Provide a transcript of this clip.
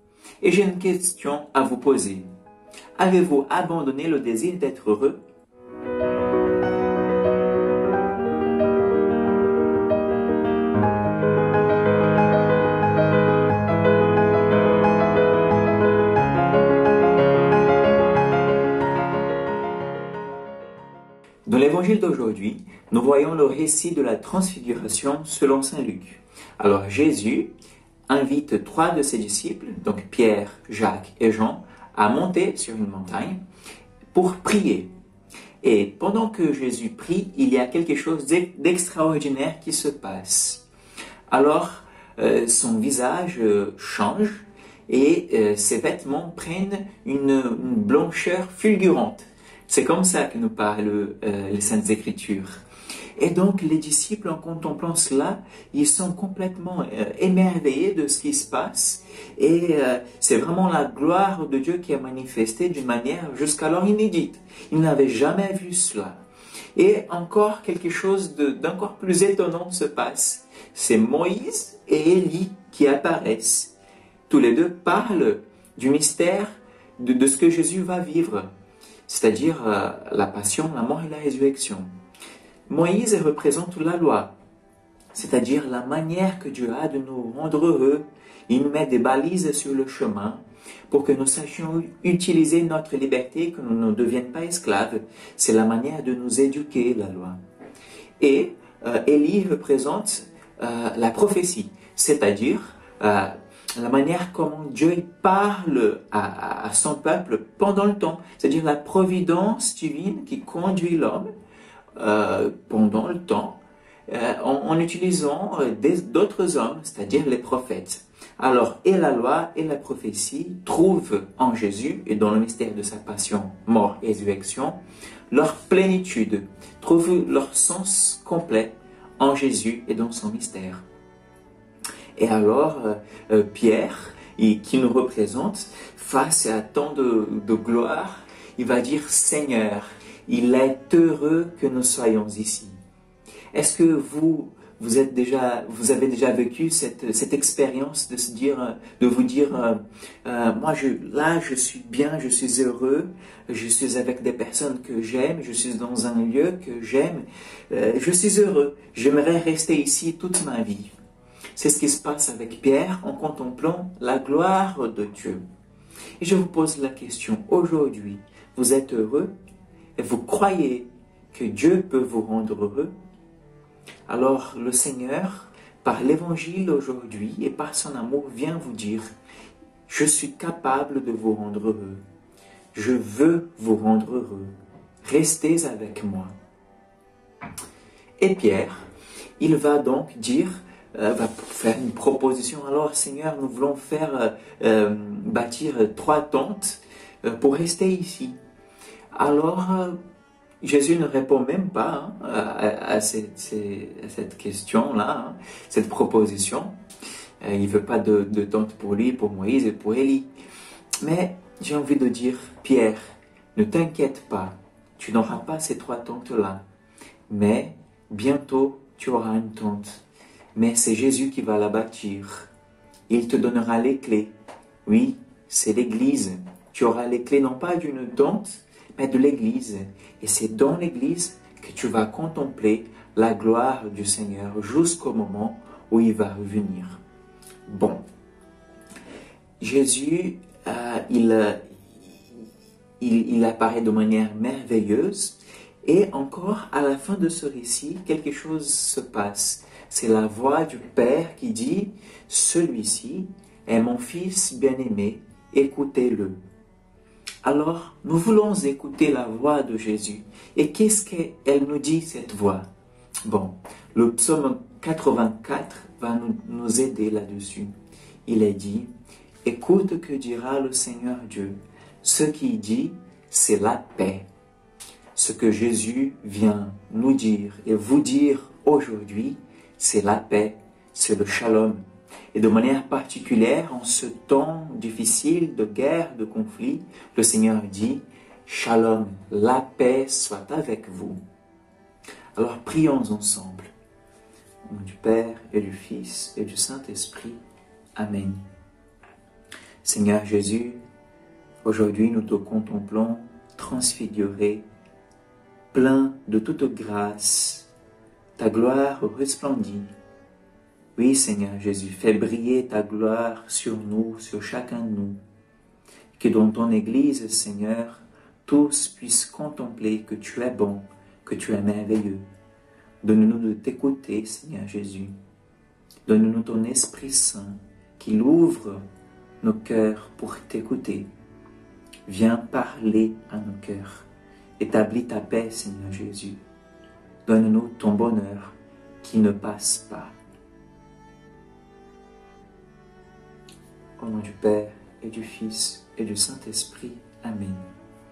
Et j'ai une question à vous poser. Avez-vous abandonné le désir d'être heureux? Dans l'évangile d'aujourd'hui, nous voyons le récit de la transfiguration selon Saint Luc. Alors Jésus invite trois de ses disciples, donc Pierre, Jacques et Jean, à monter sur une montagne pour prier. Et pendant que Jésus prie, il y a quelque chose d'extraordinaire qui se passe. Alors euh, son visage euh, change et euh, ses vêtements prennent une, une blancheur fulgurante. C'est comme ça que nous parlent euh, les Saintes Écritures. Et donc les disciples, en contemplant cela, ils sont complètement euh, émerveillés de ce qui se passe. Et euh, c'est vraiment la gloire de Dieu qui est manifestée d'une manière jusqu'alors inédite. Ils n'avaient jamais vu cela. Et encore quelque chose d'encore plus étonnant se passe. C'est Moïse et Élie qui apparaissent. Tous les deux parlent du mystère de, de ce que Jésus va vivre c'est-à-dire euh, la passion, la mort et la résurrection. Moïse représente la loi, c'est-à-dire la manière que Dieu a de nous rendre heureux. Il met des balises sur le chemin pour que nous sachions utiliser notre liberté, que nous ne devions pas esclaves. C'est la manière de nous éduquer, la loi. Et euh, Élie représente euh, la prophétie, c'est-à-dire la manière comment Dieu parle à, son peuple pendant le temps, c'est-à-dire la providence divine qui conduit l'homme euh, pendant le temps euh, en, utilisant euh, d'autres hommes, c'est-à-dire les prophètes. Alors, et la loi et la prophétie trouvent en Jésus et dans le mystère de sa passion, mort et résurrection leur plénitude, trouvent leur sens complet en Jésus et dans son mystère. Et alors, euh, euh, Pierre, qui nous représente, face à tant de, gloire, il va dire Seigneur, il est heureux que nous soyons ici. Est-ce que vous, vous êtes déjà, vous avez déjà vécu cette, cette expérience de se dire, de vous dire, euh, moi là je suis bien, je suis heureux, je suis avec des personnes que j'aime, je suis dans un lieu que j'aime, je suis heureux, j'aimerais rester ici toute ma vie. C'est ce qui se passe avec Pierre en contemplant la gloire de Dieu. Et je vous pose la question aujourd'hui, vous êtes heureux? Et vous croyez que Dieu peut vous rendre heureux? Alors le Seigneur, par l'évangile aujourd'hui et par son amour, vient vous dire, je suis capable de vous rendre heureux. Je veux vous rendre heureux. Restez avec moi. Et Pierre, il va donc dire, euh, va faire une proposition. Alors, Seigneur, nous voulons faire euh, euh, bâtir trois tentes pour rester ici. Alors, Jésus ne répond même pas hein, à, cette, question-là, hein, cette proposition. il ne veut pas de, de tente pour lui, pour Moïse et pour Élie. Mais j'ai envie de dire, Pierre, ne t'inquiète pas, tu n'auras pas ces trois tentes-là. Mais bientôt, tu auras une tente mais c'est Jésus qui va la bâtir. Il te donnera les clés. Oui, c'est l'Église. Tu auras les clés non pas d'une tente, mais de l'Église. Et c'est dans l'Église que tu vas contempler la gloire du Seigneur jusqu'au moment où il va revenir. Bon, Jésus, euh, il, il, il apparaît de manière merveilleuse et encore à la fin de ce récit, quelque chose se passe. C'est la voix du Père qui dit, celui-ci est mon Fils bien-aimé, écoutez-le. Alors, nous voulons écouter la voix de Jésus. Et qu'est-ce qu'elle nous dit, cette voix? Bon, le psaume 84 va nous, aider là-dessus. Il est dit, écoute que dira le Seigneur Dieu. Ce qu'il dit, c'est la paix. Ce que Jésus vient nous dire et vous dire aujourd'hui, c'est la paix, c'est le shalom. Et de manière particulière, en ce temps difficile de guerre, de conflit, le Seigneur dit, Shalom, la paix soit avec vous. Alors prions ensemble. Au nom du Père et du Fils et du Saint-Esprit. Amen. Seigneur Jésus, aujourd'hui nous te contemplons transfiguré, plein de toute grâce. Ta gloire resplendit. Oui, Seigneur Jésus, fais briller ta gloire sur nous, sur chacun de nous. Que dans ton Église, Seigneur, tous puissent contempler que tu es bon, que tu es merveilleux. Donne-nous de t'écouter, Seigneur Jésus. Donne-nous ton Esprit Saint qui ouvre nos cœurs pour t'écouter. Viens parler à nos cœurs. Établis ta paix, Seigneur Jésus. Donne-nous ton bonheur qui ne passe pas. Au nom du Père et du Fils et du Saint-Esprit. Amen.